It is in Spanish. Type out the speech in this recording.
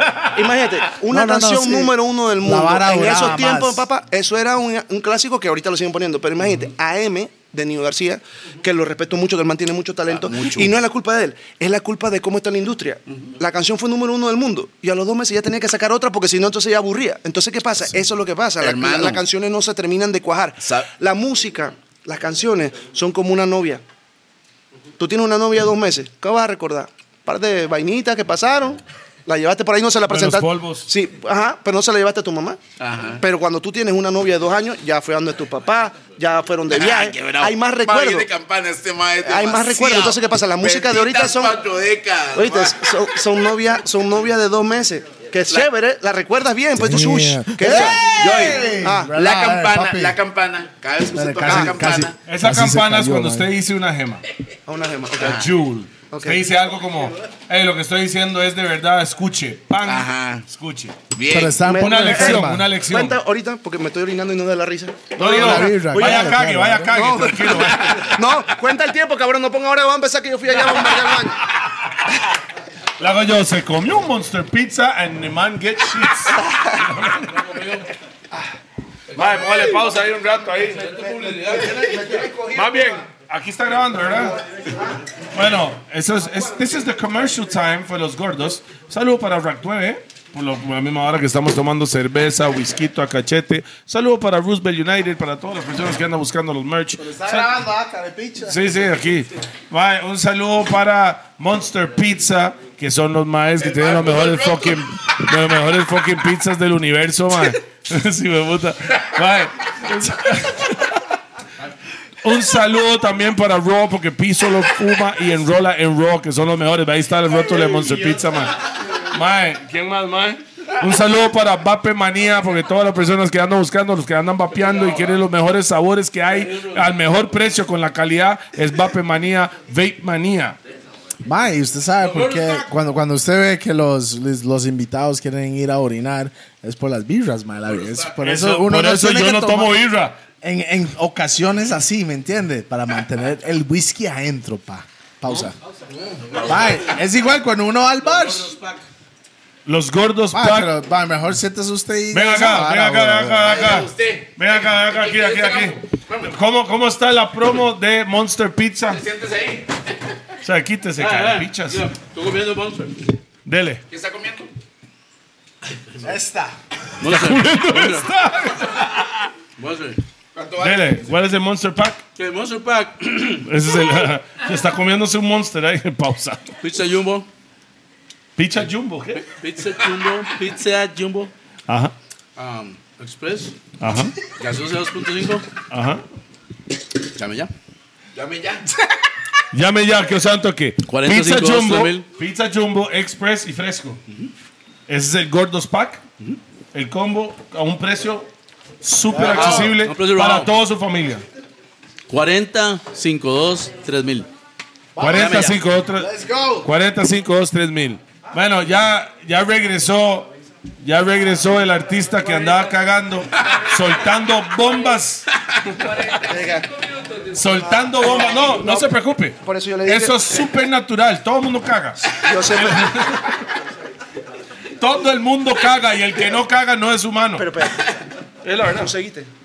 Imagínate, una No, no, no, canción sí. número uno del La mundo. vara En duraba esos tiempos, más. papá, eso era un, un clásico que ahorita lo siguen poniendo. Pero imagínate, AM de Nino García, que lo respeto mucho, que el man tiene mucho talento. Ah, Y no es la culpa de él, es la culpa de cómo está la industria. La canción fue número uno del mundo. Y a los dos meses ya tenía que sacar otra porque si no, entonces ya aburría. Entonces, ¿qué pasa? Eso es lo que pasa. La- la- Hermano. Las canciones no se terminan de cuajar. Sa- La música, las canciones son como una novia. Tú tienes una novia de dos meses. ¿Qué vas a recordar? Un par de vainitas que pasaron. La llevaste por ahí, no se la Buenos presentaste. polvos. Sí, ajá, pero no se la llevaste a tu mamá. Ajá. Pero cuando tú tienes una novia de dos años, ya fue donde tu papá, ya fueron de Ah, viaje. qué bravo. Hay más Madre, recuerdos. de campana este maestro. Hay más recuerdos. Entonces, ¿qué pasa? La música de ahorita son. cuatro décadas. Oíste, ma. son, son novias son novia de dos meses. Que es chévere, la recuerdas bien, pues tú Sí. shush. ¿Qué es eso? Joy, Ah, Brother, la campana, papi. la campana. Cada vez que se Dale, toca casi- la campana. casi. Esa Así se campana es cayó, cuando man. usted dice una gema. a una gema. ok. Jewel. Ok. Usted dice algo como, hey, lo que estoy diciendo es de verdad, escuche. Pan, Ajá. escuche. Bien. Pero están Una Una poniendo lección, encima. una lección. Cuenta ahorita, porque me estoy orinando y no da la risa. No, no, la no. birra, Vaya claro, cague, claro. vaya cague, No. tranquilo. No, cuenta el tiempo, cabrón. No ponga ahora, vamos a empezar que yo fui allá a bombardear el baño. Le hago yo, se comió un Monster Pizza and the man get shits. Vale, póngale pausa ahí un rato ahí. Más bien, aquí está grabando, ¿verdad? Bueno, eso es, es- this is the commercial time for los gordos. Saludo para Rack 9, por, lo- por la misma hora que estamos tomando cerveza, whisky a cachete. Saludo para Roosevelt United, para todas las personas que andan buscando los merch. Sal- Sí, sí, aquí. Mae, un saludo para Monster Pizza, que son los maes que tienen los mejores fucking, los mejores fucking pizzas del universo, mae. sí, me puta. Mae. Un saludo también para Raw, porque Piso lo fuma y enrola en Raw, que son los mejores. Ahí está el rótulo de Monster Pizza, mae. Mae, ¿quién más, mae? Un saludo para Vape Manía, porque todas las personas que andan buscando, los que andan vapeando y quieren los mejores sabores que hay al mejor precio con la calidad, es Vape Manía, Vape Manía. Mae, y usted sabe por qué cuando, cuando usted ve que los, los, los invitados quieren ir a orinar, es por las birras, mae. la- es por eso, uno por no eso tiene yo que no tomar- tomo birra. En, en ocasiones así, ¿me entiende? Para mantener el whisky adentro, pa. Pausa. Mae, es igual cuando uno va al bar. Los gordos Ma, pack- pero ma, mejor siéntese usted y... Ven acá, ven acá, ven acá, ven acá. usted. Ven acá, ven acá, aquí, aquí, aquí. ¿Cómo, ¿Cómo está la promo de Monster Pizza? Siéntese ahí. O sea, quítese, cara, pichas. Ah, Estoy comiendo Monster. Dele. ¿Qué está comiendo? Esta. Monster. ¿Cuánto Dele. ¿Cuál es el Monster Pack? Que Monster Pack, Ese es el. Se está comiéndose un Monster ahí. Pausa. pizza jumbo, Picha Jumbo, ¿qué? pizza jumbo, pizza jumbo, Ajá, um, express, ajá, gaseosa 2.5, ajá. llame ya. Llame ya. Llame ya, que os santo aquí. 45 pizza Jumbo, 2000. Pizza Jumbo, Express y Fresco. Ese es el Gordos Pack. El combo a un precio súper accesible un precio para bajado. toda su familia. 40, 5, 2, 3 mil. 45, otras- 45, 2, 3 mil. Bueno, ya, ya regresó. Ya regresó el artista que andaba cagando, soltando bombas. soltando bombas. No, no se preocupe. Por eso yo le dije- Eso es súper natural. Todo el mundo caga. Yo sé, pero- Todo el mundo caga y el que no caga no es humano. pero espera. es la verdad. Conseguiste.